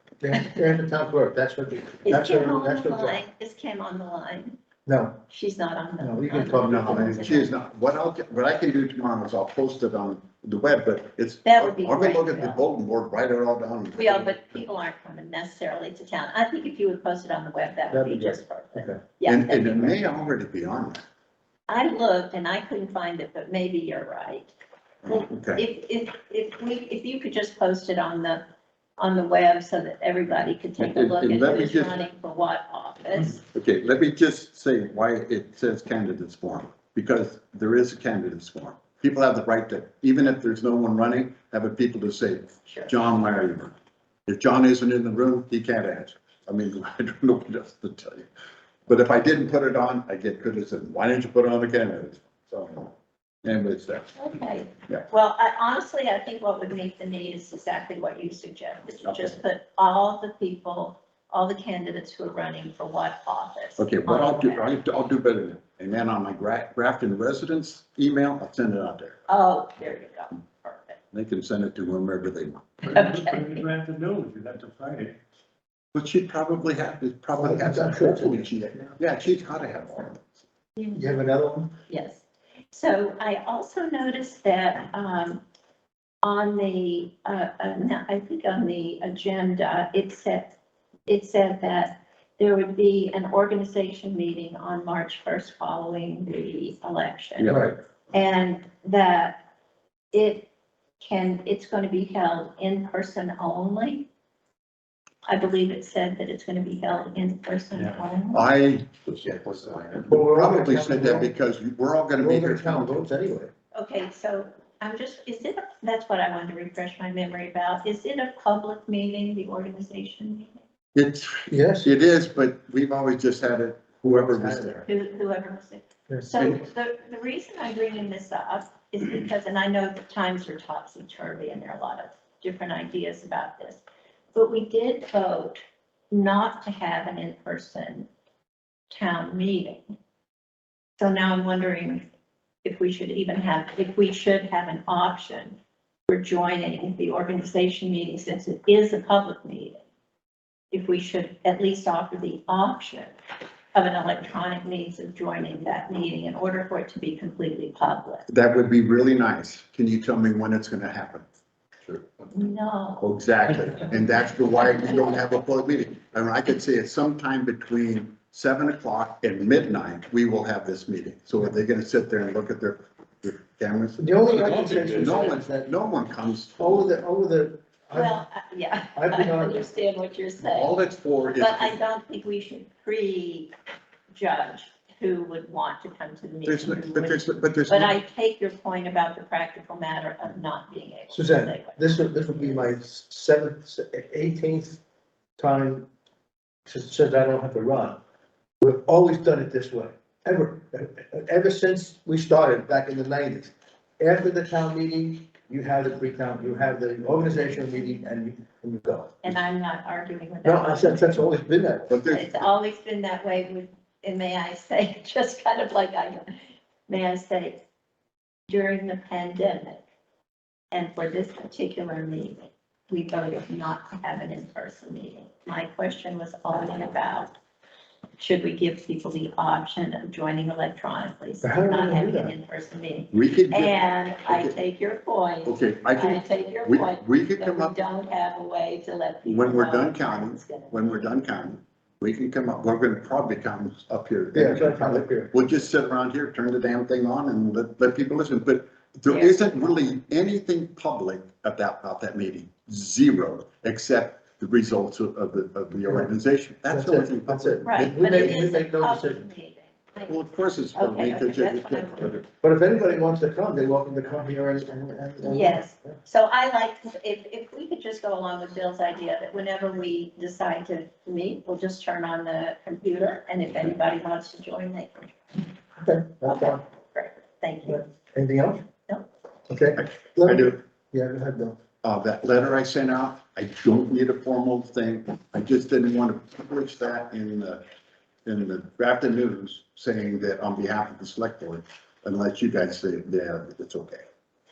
Yeah, and the town clerk, that's what, the- Is that's what, Kim on that's the what, line? Is Kim on the line? no, She's not on the. No, you can on the- call Oh, No, and she is not. What I'll, what I can do tomorrow is I'll post it on the web, but it's. That would be I'll go look great, at the Bill. bulletin board, write it all down. Well, but people aren't coming necessarily to town. I think if you would post it on the web, that would That'd be be great. just perfect. okay. Yeah. And, that'd and it be great. may already be on I looked and I couldn't find it, but maybe you're right. there. Okay, If, if, if we, if you could just post it on the, on the web so that everybody could take a And- look and at let me who's just- running for what office. okay, let me just say why it says candidates form, because there is a candidates form. People have the right to, even if there's no one running, have a people to say, Sure. John, why are you running? If John isn't in the room, he can't answer. I mean, I don't know what else to tell you. But if I didn't put it on, I get criticism. Why didn't you put it on the candidates? So, anyways, that's. Okay. Yeah. Well, I honestly, I think what would meet the need is exactly what you suggest, is to Okay. just put all the people, all the candidates who are running for what office. Okay, what on I'll do, the web. I'll I'll do better than, and then on my Gra- Grafton residents email, I'll send it out there. Oh, there you go, perfect. They can send it to whomever they want. Okay. You have to know, you have to find it. But she probably has, it probably has. I'm sure it's an issue. Yeah, she's gotta have one. You have another one? Yes. So I also noticed that um, on the, uh, uh, no, I think on the agenda, it said, it said that there would be an organization meeting on March 1st following the election. Yeah. Right. And that it can, it's going to be held in person only. I believe it said that it's going to be held in person Yeah. only. I Yeah. But we're all probably gonna said come that down- because we're all gonna We're be all here. gonna count votes anyway. Okay, so I'm just, is it, that's what I wanted to refresh my memory about. Is it a public meeting, the organization meeting? It's, Yes. it is, but we've always just had it, whoever was there. Who- Whoever was it? Yes. So the, the reason I'm bringing this up is because, and I know the times are topsy-turvy and there are a lot of different ideas about this. But we did vote not to have an in-person town meeting. So now I'm wondering if we should even have, if we should have an option for joining the organization meeting since it is a public meeting. If we should at least offer the option of an electronic means of joining that meeting in order for it to be completely public. That would be really nice. Can you tell me when it's gonna happen? Oh, No, Exactly, and that's the why we don't have a public meeting. And I could say it's sometime between seven o'clock and midnight, we will have this meeting. So are they gonna sit there and look at their their cameras? The only other concern No is one, that no one comes. over the, over the, I- well, I- yeah, I I've been on- understand what you're saying, All it's for is, but I don't think we should prejudge who would want to come to the meeting. there's, no- who but there's, wouldn't. but there's. But no- I take your point about the practical matter of not being able to. Suzanne, say what- this would, this would be my seventh, eighteenth time since, since I don't have to run. We've always done it this way, ever, ever since we started back in the nineties. After the town meeting, you have the pre-town, you have the organizational meeting and you, and you go. And I'm not arguing with that. No, I said, that's always been that. way. But there's, It's always been that way with, and may I say, just kind of like I, may I say, during the pandemic and for this particular meeting, we voted not to have an in-person meeting. My question was only about, should we give people the option of joining electronically, so But how do we not do having an that? in-person meeting? we could, get- And I take your point, okay, I I can, take your we, point, we could that come we up, don't have a way to let people know. When we're done counting, it's gonna- when we're done counting, we can come up, we're gonna probably come up here. Yeah, it's like, I'm here. We'll just sit around here, turn the damn thing on and let, let people listen, but there Yeah. isn't really anything public about, about that meeting. Zero, except the results of, of the, of the organization. That's the only That's thing. it, that's it. Right, We but it make, we is make a no public decision. meeting. Well, of course it's public. Okay, okay, because it- that's what I'm- But if anybody wants to come, they're welcome to come here and, and- and. Yes, so I like, to- if, if we could just go along with Bill's idea that whenever we decide to meet, we'll just turn on the computer, and if anybody wants to join, they can. Okay, that's fine. Great, thank you. Anything else? No. Okay. I do. Yeah, go ahead, Bill. uh, that letter I sent out, I don't need a formal thing. I just didn't want to publish that in the, in the Grafton News saying that on behalf of the select board, unless you guys say, yeah, it's okay.